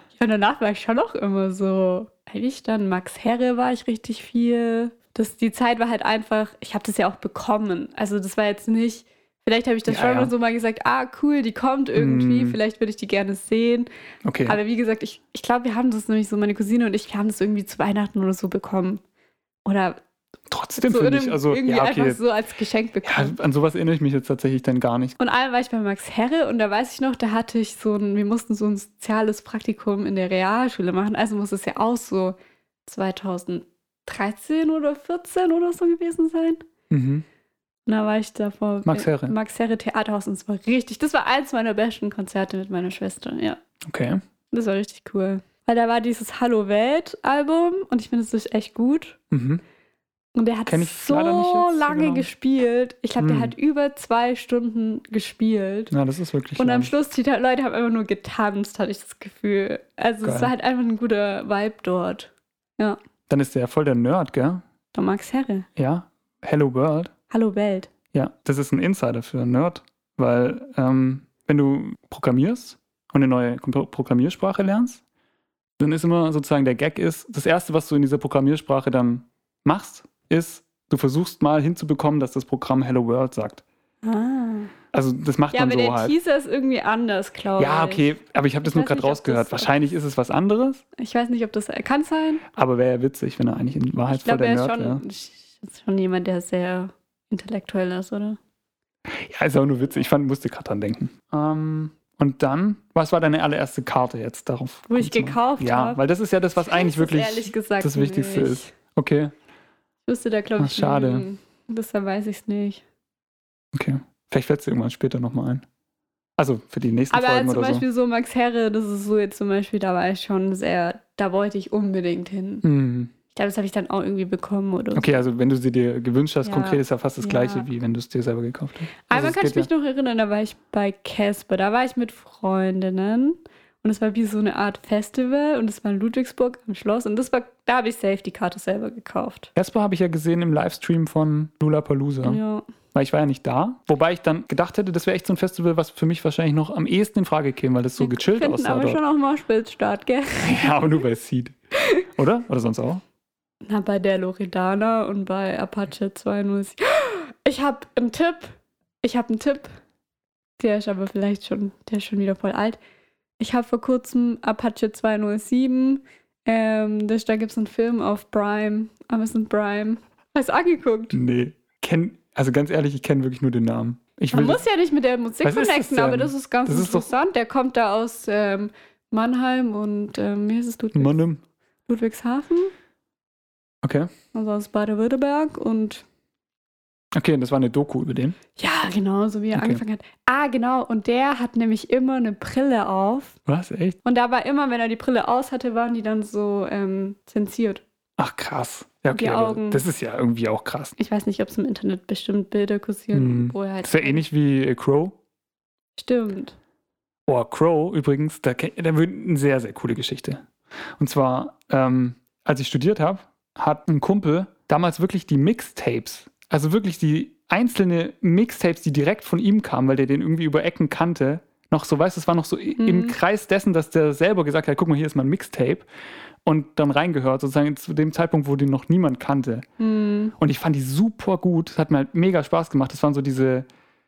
ja danach war ich schon auch immer so. Eigentlich dann Max Herre war ich richtig viel. Das, die Zeit war halt einfach, ich habe das ja auch bekommen. Also das war jetzt nicht, vielleicht habe ich das Ja, schon ja. mal so mal gesagt, ah cool, die kommt irgendwie, Mm. vielleicht würde ich die gerne sehen. Okay. Aber wie gesagt, ich, ich glaube, wir haben das nämlich so, meine Cousine und ich, wir haben das irgendwie zu Weihnachten oder so bekommen. Oder Trotzdem so in finde ich, einem- also... irgendwie Ja, okay. einfach so als Geschenk bekommen. Ja, an sowas erinnere ich mich jetzt tatsächlich dann gar nicht. Und einmal war ich bei Max Herre und da weiß ich noch, da hatte ich so ein, wir mussten so ein soziales Praktikum in der Realschule machen. Also muss es ja auch so 2013 oder 14 oder so gewesen sein. Mhm. Und da war ich davor. Max Herre. Im Max Herre Theaterhaus und es war richtig. Das war eins meiner besten Konzerte mit meiner Schwester. Ja, Okay. das war richtig cool. Weil da war dieses Hallo Welt Album und ich finde es ist echt gut. Mhm. Und der hat Kenn ich so leider nicht jetzt so lange genau. gespielt. Ich glaube, der Hm. hat über zwei Stunden gespielt. Na, das ist wirklich Und am lang. Schluss, die Ta- Leute haben einfach nur getanzt, hatte ich das Gefühl. Also es Geil. war halt einfach ein guter Vibe dort. Dann ist der voll der Nerd, gell? Der Max Herre. Ja. Hello World. Hallo Welt. Ja, das ist ein Insider für einen Nerd, weil ähm, wenn du programmierst und eine neue Kom- Programmiersprache lernst, dann ist immer sozusagen der Gag ist, das Erste, was du in dieser Programmiersprache dann machst, ist, du versuchst mal hinzubekommen, dass das Programm Hello World sagt. Ah. Also das macht Ja, man aber so der halt. Teaser ist irgendwie anders, glaube ich. Ja, okay, aber ich habe das Ich nur weiß gerade nicht, ob rausgehört. das- Wahrscheinlich ist es was anderes, Ich weiß nicht, ob das er kann sein. aber wäre ja witzig, wenn er eigentlich in Wahrheit Ich glaube, Halt voll er der ist Nerd schon, wäre. ist schon jemand, der sehr intellektuell ist, oder? Ja, ist auch nur witzig. Ich fand, musste gerade dran denken. Ähm, und dann, was war deine allererste Karte jetzt darauf? Wo ich kommt's mal. gekauft Ja, habe. weil das ist ja das, was eigentlich Ich weiß es wirklich. ehrlich gesagt das Wichtigste nicht. ist. Okay, Ich wüsste da, glaube Ach, ich, schade. lügen. Deshalb weiß ich es nicht. okay. Vielleicht fällt es dir irgendwann später nochmal ein. Also für die nächsten Aber Folgen zum oder Beispiel so Max Herre, das ist so jetzt zum Beispiel, da war ich schon sehr, da wollte ich unbedingt hin. so. Hm. Ich glaube, das habe ich dann auch irgendwie bekommen oder so. Okay, also wenn du sie dir gewünscht hast, Ja. konkret ist ja fast das Ja. gleiche, wie wenn du es dir selber gekauft hast. Also Einmal es kann ich geht mich noch erinnern, da war ich bei Casper, da war ich mit Freundinnen Und es war wie so eine Art Festival und es war in Ludwigsburg am Schloss. Und das war, da habe ich safe die Karte selber gekauft. Casper habe ich ja gesehen im Livestream von Lollapalooza. Ja. Weil ich war ja nicht da. Wobei ich dann gedacht hätte, das wäre echt so ein Festival, was für mich wahrscheinlich noch am ehesten in Frage käme, weil das so gechillt Finden aussah. aber Dort. schon auch Marshmallows statt, gell? Ja, aber nur bei Seed. Oder? Oder sonst auch? Na, bei der Loredana und bei Apache 207. Ich habe einen Tipp. Ich habe einen Tipp. Der ist aber vielleicht schon, der ist schon wieder voll alt. Ich habe vor kurzem Apache 207. Ähm, das, da gibt es einen Film auf Prime, Amazon Prime. Hast du angeguckt? Nee. Kenn, also ganz ehrlich, ich kenne wirklich nur den Namen. Ich Man will muss ja nicht mit der Musik Was ist das connecten, denn? aber das ist ganz Das ist doch- interessant. der kommt da aus ähm, Mannheim und ähm, wie heißt es Ludwig, Monim. Ludwigshafen, Okay. also aus Baden-Württemberg und Okay, das war eine Doku über den. Ja, genau, so wie er Okay. angefangen hat. Ah, genau. Und der hat nämlich immer eine Brille auf. Was? Echt? Und da war immer, wenn er die Brille aus hatte, waren die dann so ähm, zensiert. Ach, krass. Ja, okay. Die aber Augen. Das ist ja irgendwie auch krass. Ich weiß nicht, ob es im Internet bestimmt Bilder kursieren, Mhm. wo er halt. Das ist ja ähnlich wie äh, Crow. Stimmt. Oh, Crow übrigens, da, ke- da wird eine sehr, sehr coole Geschichte. Und zwar, ähm, als ich studiert habe, hat ein Kumpel damals wirklich die Mixtapes, also wirklich die einzelne Mixtapes, die direkt von ihm kamen, weil der den irgendwie über Ecken kannte, noch so, weißt du, es war noch so i- im Mhm. Kreis dessen, dass der selber gesagt hat, guck mal, hier ist mein Mixtape. Und dann reingehört, sozusagen zu dem Zeitpunkt, wo den noch niemand kannte. Hm. Und ich fand die super gut. Es hat mir halt mega Spaß gemacht. Das waren so diese